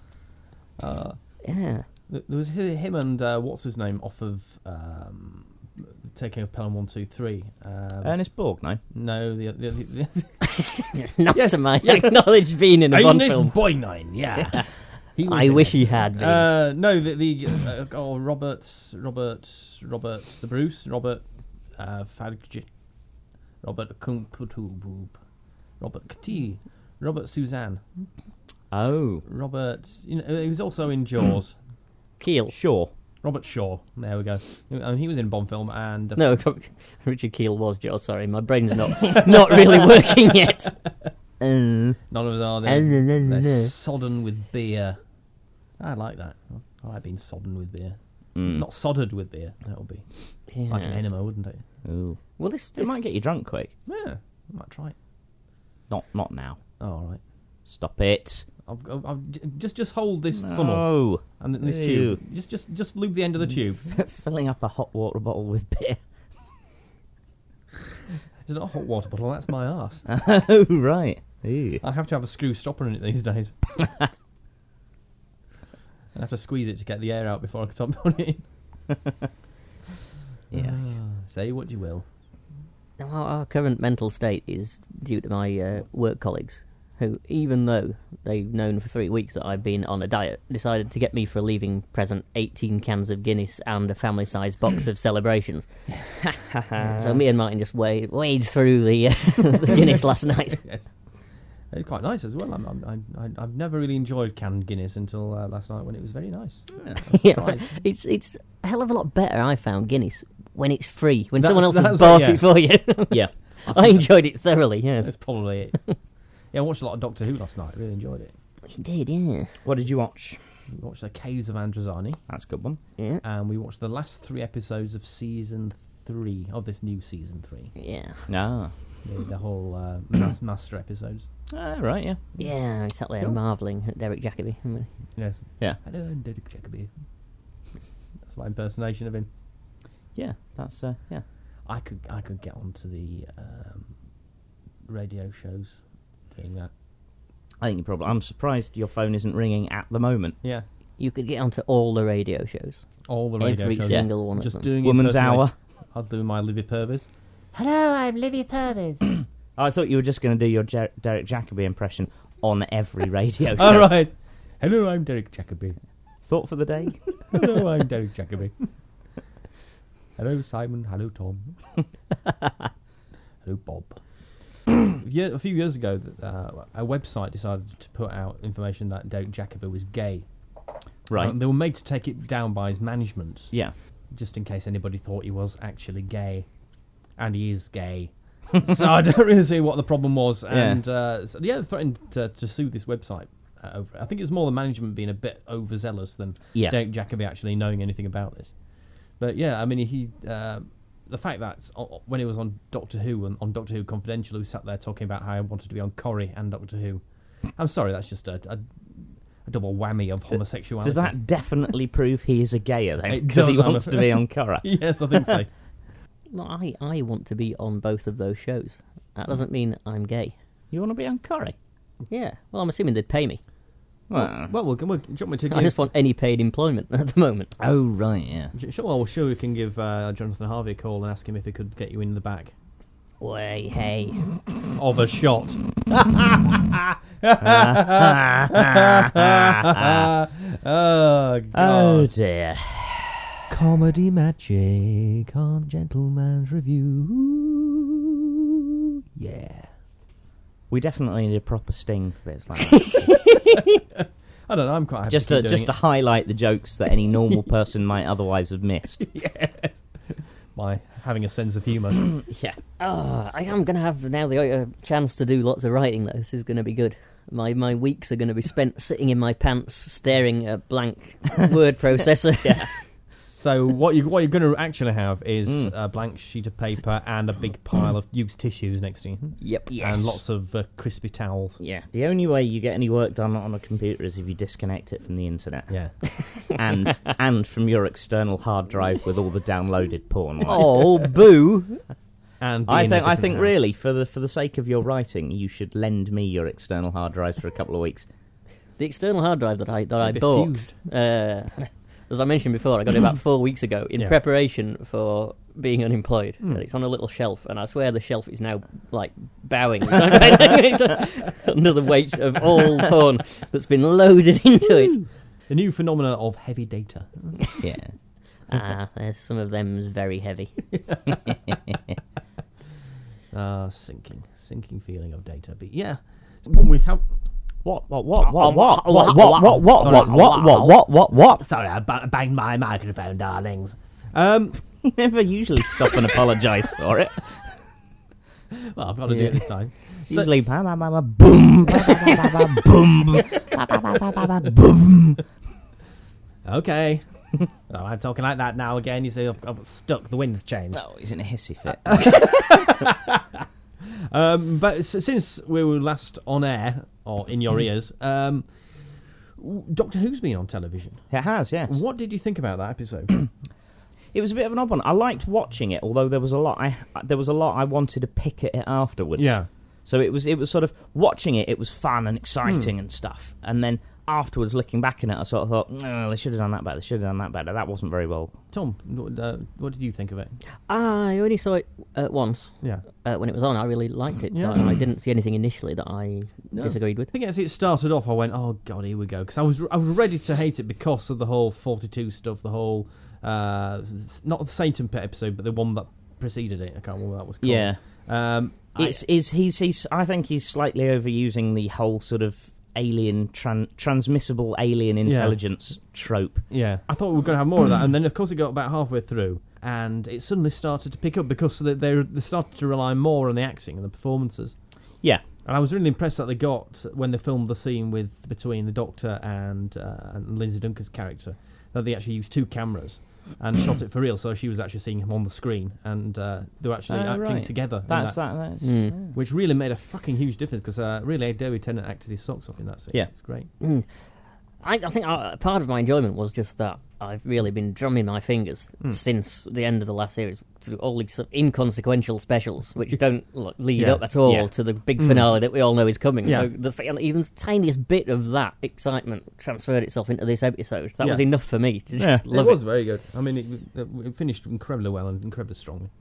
Uh, Yeah. th- there was hi- him and uh, what's his name off of um, taking of Pelham One Two Three. Um, Ernest Borgnine. no, the the, the, the Not to my knowledge being in a Bond Ernest film. Boynine, yeah. He was I in wish it. he had been. Uh, no, the the uh, oh Roberts Roberts Robert the Bruce Robert uh, Fadge Robert Kumputubub Robert Kati Robert Suzanne Oh, Robert you know he was also in Jaws Keel. sure. Robert. Robert Shaw there we go and he was in Bond film and uh, No, Richard Keel was Joe. Sorry, my brain's not not really working yet. Uh, none of us are Uh, no, they no, they're no, no. sodden with beer I like that I like being sodden with beer Mm. not soldered with beer that would be like an yes. enema wouldn't it Ooh. Well, this, It this might get you drunk quick. yeah I might try it Not, not now. oh alright Stop it. I've, I've, I've j- just just hold this funnel No. and th- this Ew. tube. Just just just lube the end of the tube. Filling up a hot water bottle with beer. It's not a hot water bottle. That's my ass. oh, right. Ew. I have to have a screw stopper in it these days. I have to squeeze it to get the air out before I can stop on it. Ah, Yeah. Say what you will. Now, our, our current mental state is due to my uh, work colleagues, who, even though they've known for three weeks that I've been on a diet, decided to get me for a leaving present 18 cans of Guinness and a family sized box of celebrations. Ah. so me and Martin just wade, wade through the, uh, the Guinness last night. Yes. It's quite nice as well. I'm, I'm, I'm, I've never really enjoyed canned Guinness until uh, last night when it was very nice. yeah, it's, it's a hell of a lot better, I found Guinness, when it's free, when someone else That's- has bought that's- it for you. Yeah. I enjoyed it thoroughly, yes. That's probably it. yeah, I watched a lot of Doctor Who last night. Really enjoyed it. We did, yeah. What did you watch? We watched The Caves of Androzani. That's a good one. Yeah. and we watched the last three episodes of season three of this new season three. Yeah. Ah. The, the whole uh, mas- master episodes. Ah, right, yeah. Yeah, exactly. I'm Cool. marvelling at Derek Jacobi. Yes. Yeah. Hello, I'm Derek Jacobi. That's my impersonation of him. Yeah, that's, uh, yeah. I could I could get onto the um, radio shows doing that. I think you probably. I'm surprised your phone isn't ringing at the moment. Yeah. You could get onto all the radio shows. All the radio Every shows. single one of Just them. doing Woman's Hour. impersonation- I'll do my Libby Purvis. Hello, I'm Livy Purvis. I thought you were just going to do your Jer- Derek Jacobi impression on every radio show. All right. Hello, I'm Derek Jacobi. Thought for the day? Hello, I'm Derek Jacobi. Hello, Simon. Hello, Tom. Hello, Bob. yeah, a few years ago, th- uh, a website decided to put out information that Derek Jacobi was gay. right. Um, they were made to take it down by his management, yeah. just in case anybody thought he was actually gay. And he is gay. so I don't really see what the problem was. And uh, so, yeah, they threatened to, to sue this website. Uh, over. I think it was more the management being a bit overzealous than Yeah. Derek Jacobi actually knowing anything about this. But yeah, I mean, he uh, the fact that o- when he was on Doctor Who and on Doctor Who Confidential, he sat there talking about how he wanted to be on Corrie and Doctor Who. I'm sorry, that's just a, a, a double whammy of homosexuality. Does that definitely prove he is a gayer then? It Because he does, I'm wants to be on Cora. Yes, I think so. Well, I, I want to be on both of those shows. That doesn't mean I'm gay. You want to be on Cora? Yeah. Well, I'm assuming they'd pay me. Well, well, we'll, we'll do you want me to I give? just want any paid employment at the moment. oh right, yeah. Sure, well, sure, we can give uh, Jonathan Harvey a call and ask him if he could get you in the back Way, hey. of a shot. oh, Oh dear. Comedy magic on Gentleman's Review. Yeah. We definitely need a proper sting for bits like that. I don't know. I'm quite happy. just to to keep doing just to it. highlight the jokes that any normal person might otherwise have missed. by having a sense of humour. yeah. Ah, I am going to have now the uh, chance to do lots of writing, though. This is going to be good. My my weeks are going to be spent sitting in my pants, staring at blank word processor. So what you what you're going to actually have is Hmm. a blank sheet of paper and a big pile of used tissues next to you, Yep. and lots of uh, crispy towels. Yeah, the only way you get any work done on a computer is if you disconnect it from the internet Yeah, and and from your external hard drive with all the downloaded porn. on it. Oh, boo! and be I in a think I different think house. really for the for the sake of your writing, you should lend me your external hard drives for a couple of weeks. The external hard drive that I that I Be bought, fused. uh, as I mentioned before, I got it about four weeks ago in Yeah. Hmm. preparation for being unemployed. And It's on a little shelf, and I swear the shelf is now like bowing under the weight of all porn that's been loaded into it. the new phenomena of heavy data. Yeah. Ah, there's some of them's very heavy. Ah, sinking, sinking feeling of data. But yeah, when we have What what Oh, what what what what what what what what what what what what what? sorry, I ba- banged my microphone, darlings. Um, You never usually stop and apologise for it. well, I've got to do it this time. It's So- usually ba ba ba ba boom ba ba ba ba ba boom. Okay. no, I'm talking like that now again. You see, I've, I've stuck. The wind's changed. No, Oh, he's in a hissy fit. Um, but s- since we were last on air or in your ears, um, w- Doctor Who's been on television. It has, yes. What did you think about that episode? It was a bit of an odd one. I liked watching it, although there was a lot. I there was a lot I wanted to pick at it afterwards. Yeah. So it was it was sort of watching it. It was fun and exciting and stuff. And then afterwards, looking back on it, I sort of thought, no, they should have done that better. They should have done that better. That wasn't very well. Tom, what, uh, what did you think of it? I only saw it uh, once Yeah, uh, when it was on. I really liked it. Yeah. I, I didn't see anything initially that I No. disagreed with. I think as it started off, I went, "Oh God, here we go," because I was I was ready to hate it because of the whole forty-two stuff, the whole uh, s- not the Satan Pit episode, but the one that preceded it. I can't remember what that was called. Yeah. Um, I- It's is he's he's. I think he's slightly overusing the whole sort of alien tran, transmissible alien intelligence trope. Yeah, I thought we were going to have more of that, and then of course it got about halfway through, and it suddenly started to pick up because they they they started to rely more on the acting and the performances. Yeah. And I was really impressed that they got when they filmed the scene with between the Doctor and uh, and Lindsay Duncan's character that they actually used two cameras and shot it for real, so she was actually seeing him on the screen, and uh, they were actually Oh, acting right. together. in That's that, Hmm. that. That's, Mm. which really made a fucking huge difference because uh, really David Tennant acted his socks off in that scene. Yeah. it's great. I, I think uh part of my enjoyment was just that I've really been drumming my fingers Hmm. since the end of the last series to all these sort of inconsequential specials, which don't like, lead Yeah. Hmm. up at all Yeah. to the big finale that we all know is coming. Yeah. So the fa- even the tiniest bit of that excitement transferred itself into this episode. That Yeah. was enough for me to just love it was very good. I mean, it, it finished incredibly well and incredibly strongly.